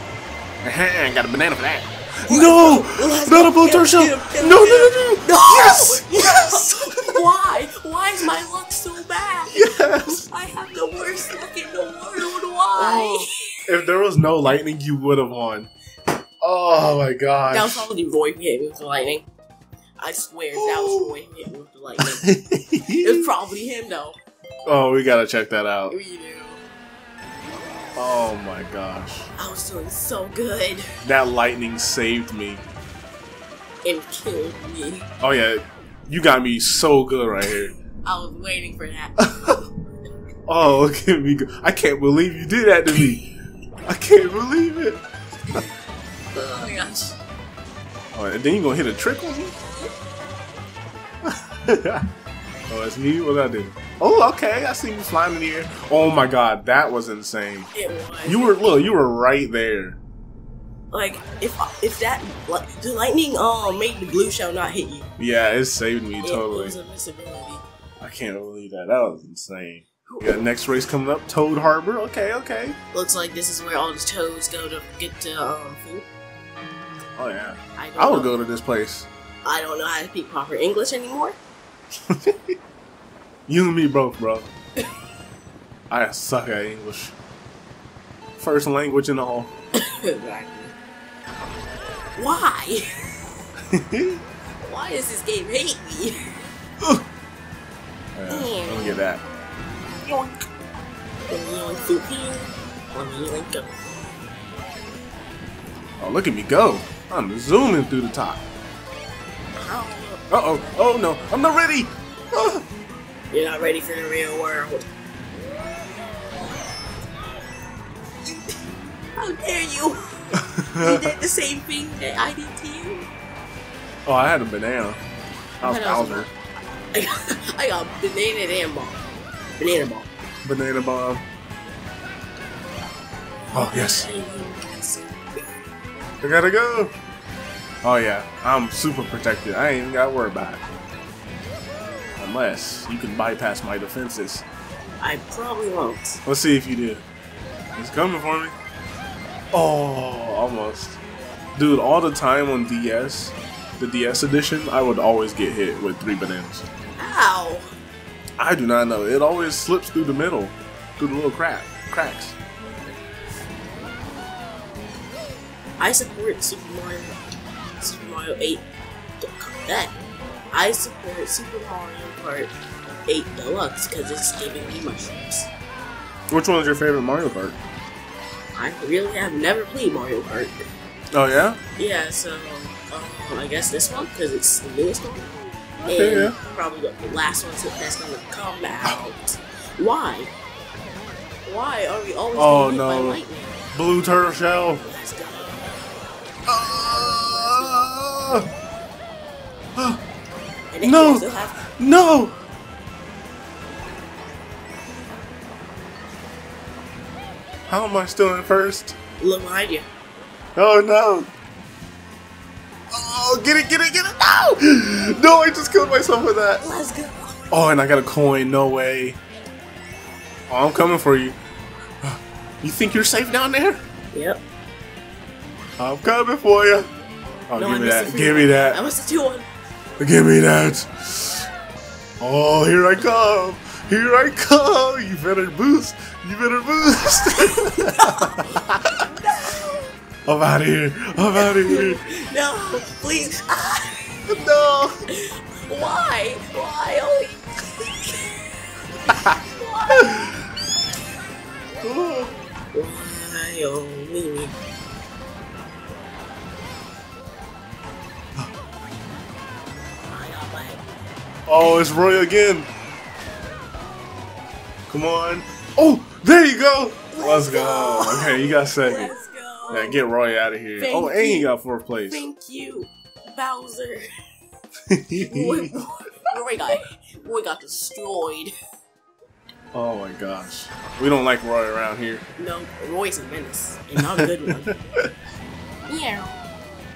I got a banana for that. No! Not a blue Kill, turtle! kill, kill, No, no, no, no! No! Yes! Yes! Why? Why is my luck so bad? Yes! I have the worst luck in the world. Why? Oh, if there was no lightning, you would have won. Oh my gosh. That was probably Roy who hit me with the lightning. I swear that was Roy who hit me with the lightning. it's probably him though. oh, we gotta check that out. We do. Oh my gosh. I was doing so good That lightning saved me. and killed me. Oh yeah, you got me so good right here. I was waiting for that. Oh, look at me go. I can't believe you did that to me. I can't believe it. oh my gosh. Oh, and then you gonna hit a trick on me? Oh, it's me? What did I do? Oh, okay. I see you flying in the air. Oh my god, that was insane. It was. You were look, you were right there. like if if that like, the lightning um made the blue shell not hit you. Yeah, it saved me It totally. was a missability. I can't believe that. That was insane. We got next race coming up, Toad Harbor. Okay, okay. Looks like this is where all the toads go to get to um food. Oh yeah. I I would know. go to this place. I don't know how to speak proper English anymore. You and me both, bro. I suck at English. First language and all. exactly. Why? Why does this game hate me? Yeah, uh, let me get that. Yoink. Let me yoink food here. Let me yoink go. Oh, look at me go. I'm zooming through the top. Ow. Uh oh. Oh no. I'm not ready. Ah. You're not ready for the real world. How dare you? You did the same thing that I did to you. oh, I had a banana. I was I had a- Bowser. I got, I got banana and ball. Banana ball. Banana ball. Oh, yes. I gotta go. Oh, yeah. I'm super protected. I ain't even gotta worry about it. Unless you can bypass my defenses. I probably won't. Let's see if you do. He's coming for me. Oh, almost. Dude, all the time on DS, the DS edition, I would always get hit with three bananas. Ow! I do not know. It always slips through the middle, through the little crack cracks. I support Super Mario, Super Mario 8. That I support Super Mario Kart 8 Deluxe because it's giving me mushrooms. Which one is your favorite Mario Kart? I really have never played Mario Kart. Oh yeah. Yeah, so um, I guess this one because it's the newest one, Okay, and yeah. probably the last one that's gonna come out. Why? Why are we always Oh, no. by lightning? Blue turtle shell. And then No. you have no. How am I still in first? look behind you. Oh no! Oh, get it, get it, get it! No! No, I just killed myself with that. Let's go. Oh, and I got a coin. No way. Oh, I'm coming for you. You think you're safe down there? Yep. I'm coming for you. Oh, No, give me that. Give me I that. missed the two one. Give me that. Oh, here I come. Here I come. You better boost. You better boost. I'm out of here. I'm out of here. No, please. Ah, No. why? Why? Only. Why? Oh. Why only Oh, it's Roy again. Come on. Oh, there you go. Let's go. Okay, you got second. Let's go. Yeah, get Roy out of here. Thank oh, and you you. got fourth place. Thank you, Bowser. Roy, Roy got Roy got destroyed. oh my gosh. We don't like Roy around here. No, Roy's a menace, and not a good one. yeah.